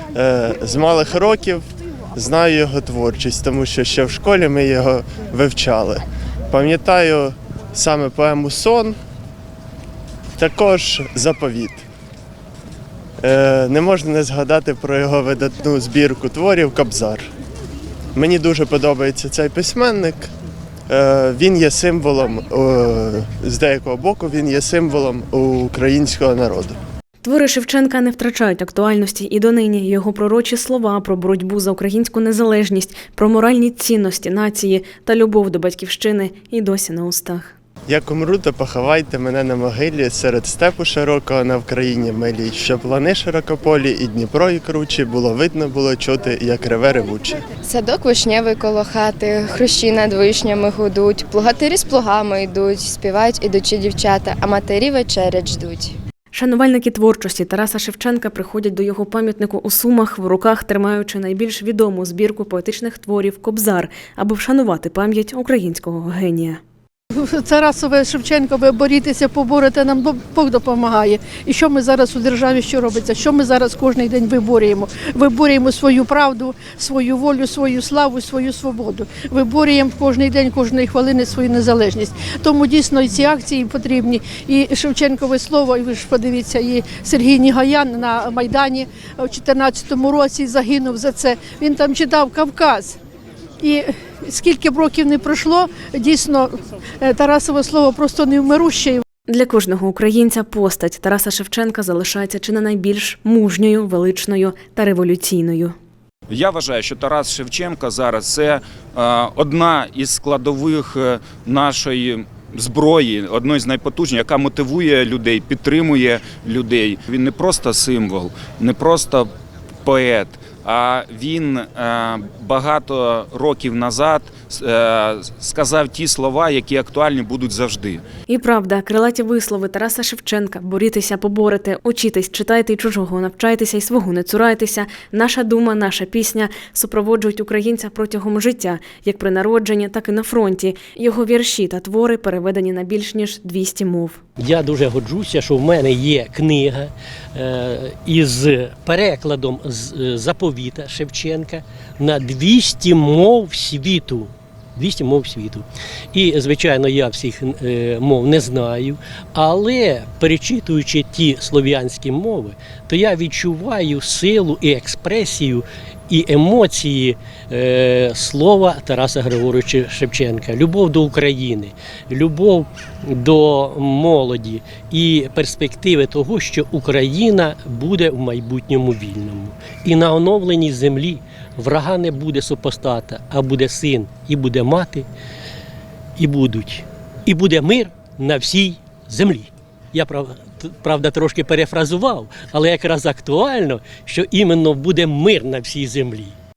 Е, З малих років знаю його творчість, тому що ще в школі ми його вивчали. Пам'ятаю саме поему Сон, також заповіт. Е, Не можна не згадати про його видатну збірку творів Кобзар. Мені дуже подобається цей письменник. Е, Він є символом, е, з деякого боку, він є символом українського народу. Твори Шевченка не втрачають актуальності і донині його пророчі слова про боротьбу за українську незалежність, про моральні цінності нації та любов до батьківщини і досі на устах. Як умру, то поховайте мене на могилі серед степу широкого на Вкраїні милій, щоб лани широкополі і Дніпро і кручі було видно було чути, як реве ревуче. Садок вишневий коло хати, хрущі над вишнями гудуть, плугатирі з плугами йдуть, співають ідучі дівчата, а матері вечерять ждуть. Шанувальники творчості Тараса Шевченка приходять до його пам'ятнику у Сумах, в руках тримаючи найбільш відому збірку поетичних творів Кобзар, аби вшанувати пам'ять українського генія. Тарасове Шевченко, ви борітеся, поборете, нам Бог допомагає. І що ми зараз у державі, що робиться? Що ми зараз кожен день виборюємо? Виборюємо свою правду, свою волю, свою славу, свою свободу. Виборюємо кожен день, кожної хвилини свою незалежність. Тому дійсно і ці акції потрібні. І Шевченкове слово, і ви ж подивіться, і Сергій Нігаян на Майдані у 2014 році загинув за це. Він там читав Кавказ. І скільки б років не пройшло, дійсно е, Тарасове слово просто невмируще. Для кожного українця постать Тараса Шевченка залишається чи не найбільш мужньою, величною та революційною. Я вважаю, що Тарас Шевченко зараз це е, одна із складових е, нашої зброї, одної з найпотужніших, яка мотивує людей, підтримує людей. Він не просто символ, не просто поет. А він е, багато років назад сказав ті слова, які актуальні будуть завжди. І правда, крилаті вислови Тараса Шевченка борітеся, поборете, учітесь, читайте й чужого, навчайтеся й свого не цурайтеся. Наша дума, наша пісня супроводжують українця протягом життя, як при народженні, так і на фронті. Його вірші та твори переведені на більш ніж 200 мов. Я дуже годжуся, що в мене є книга е, із перекладом з е, заповіта Шевченка на 200 мов світу. 200 мов світу. І, звичайно, я всіх е, мов не знаю, але перечитуючи ті слов'янські мови, то я відчуваю силу і експресію і емоції е, слова Тараса Григоровича Шевченка, любов до України, любов до молоді і перспективи того, що Україна буде в майбутньому вільному. І на оновленій землі врага не буде супостата, а буде син і буде мати, і будуть. І буде мир на всій землі. Я прав- правда трошки перефразував, але якраз актуально, що іменно буде мир на всій землі.